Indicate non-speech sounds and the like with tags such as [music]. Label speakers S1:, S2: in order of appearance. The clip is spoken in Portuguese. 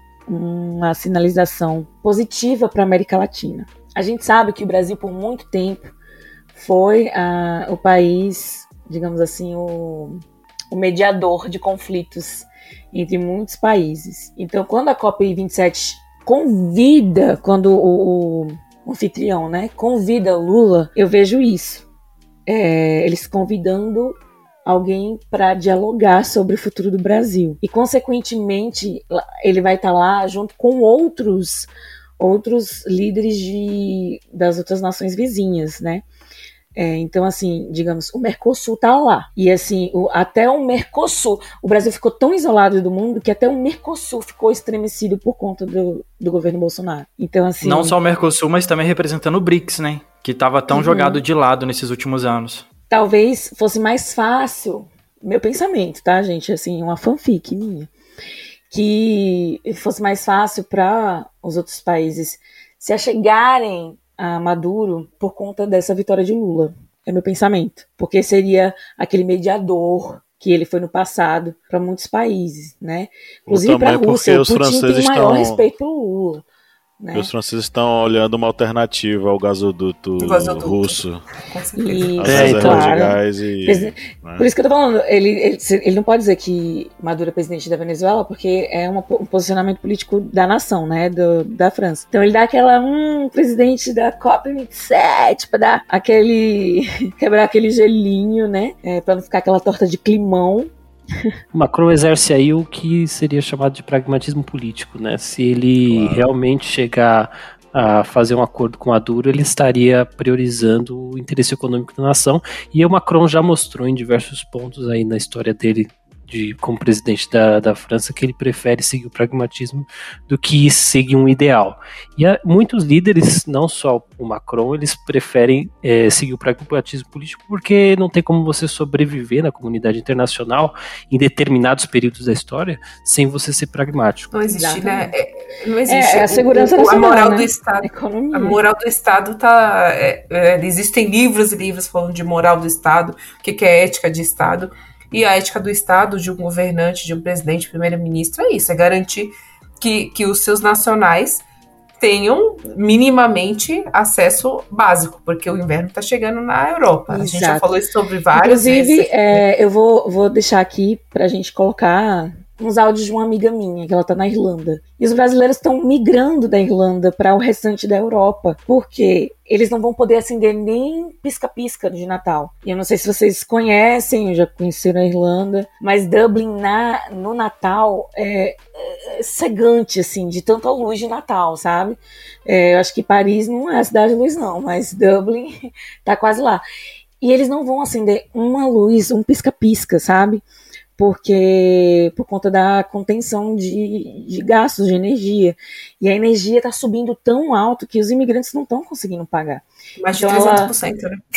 S1: uma sinalização positiva para a América Latina. A gente sabe que o Brasil, por muito tempo, foi uh, o país, digamos assim, o, o mediador de conflitos entre muitos países. Então, quando a COP27 convida, quando o o anfitrião, né, convida Lula, eu vejo isso. É, eles convidando alguém para dialogar sobre o futuro do Brasil. E, consequentemente, ele vai estar tá lá junto com outros outros líderes de, das outras nações vizinhas, né? É, então, assim, digamos, o Mercosul tá lá. E assim, o, até o Mercosul, o Brasil ficou tão isolado do mundo que até o Mercosul ficou estremecido por conta do, do governo Bolsonaro. Então, assim.
S2: Não só o Mercosul, mas também representando o BRICS, né? Que estava tão uhum. jogado de lado nesses últimos anos.
S1: Talvez fosse mais fácil, meu pensamento, tá, gente? Assim, uma fanfic minha. Que fosse mais fácil para os outros países se achegarem a Maduro por conta dessa vitória de Lula. É meu pensamento. Porque seria aquele mediador que ele foi no passado para muitos países, né? Inclusive para a Rússia.
S3: Os Putin franceses
S1: tem maior
S3: estão...
S1: respeito pelo Lula. Né?
S3: Os franceses estão olhando uma alternativa ao gasoduto, gasoduto. russo.
S1: E, é, claro. de gás e, né? Por isso que eu tô falando, ele, ele, ele, não pode dizer que Maduro é presidente da Venezuela, porque é uma, um posicionamento político da nação, né? Do, da França. Então ele dá aquela, um presidente da COP27, pra dar aquele. [laughs] quebrar aquele gelinho, né? É, pra não ficar aquela torta de climão.
S4: Macron exerce aí o que seria chamado de pragmatismo político, né? Se ele claro. realmente chegar a fazer um acordo com Maduro, ele estaria priorizando o interesse econômico da nação. E o Macron já mostrou em diversos pontos aí na história dele de, como presidente da, da França que ele prefere seguir o pragmatismo do que seguir um ideal. E há muitos líderes, não só o Macron, eles preferem é, seguir o pragmatismo político porque não tem como você sobreviver na comunidade internacional em determinados períodos da história sem você ser pragmático.
S5: Não existe, né? É, não existe.
S1: É, a segurança
S5: o, a moral né? do Estado. A, a, moral do Estado tá. É, é, existem livros e livros falando de moral do Estado, o que, que é ética de Estado. E a ética do Estado, de um governante, de um presidente, primeiro-ministro, é isso: é garantir que, que os seus nacionais tenham minimamente acesso básico, porque o inverno está chegando na Europa. Exato. A gente já falou isso sobre várias
S1: Inclusive. É, eu vou, vou deixar aqui para a gente colocar uns áudios de uma amiga minha, que ela tá na Irlanda. E os brasileiros estão migrando da Irlanda para o restante da Europa, porque eles não vão poder acender nem pisca-pisca de Natal. E eu não sei se vocês conhecem, já conheci na Irlanda, mas Dublin na, no Natal é, é cegante, assim, de tanta luz de Natal, sabe? É, eu acho que Paris não é a cidade de luz, não, mas Dublin [laughs] tá quase lá. E eles não vão acender uma luz, um pisca-pisca, sabe? Porque por conta da contenção de, de gastos de energia. E a energia está subindo tão alto que os imigrantes não estão conseguindo pagar.
S5: Mais de então, 300%, ela... né?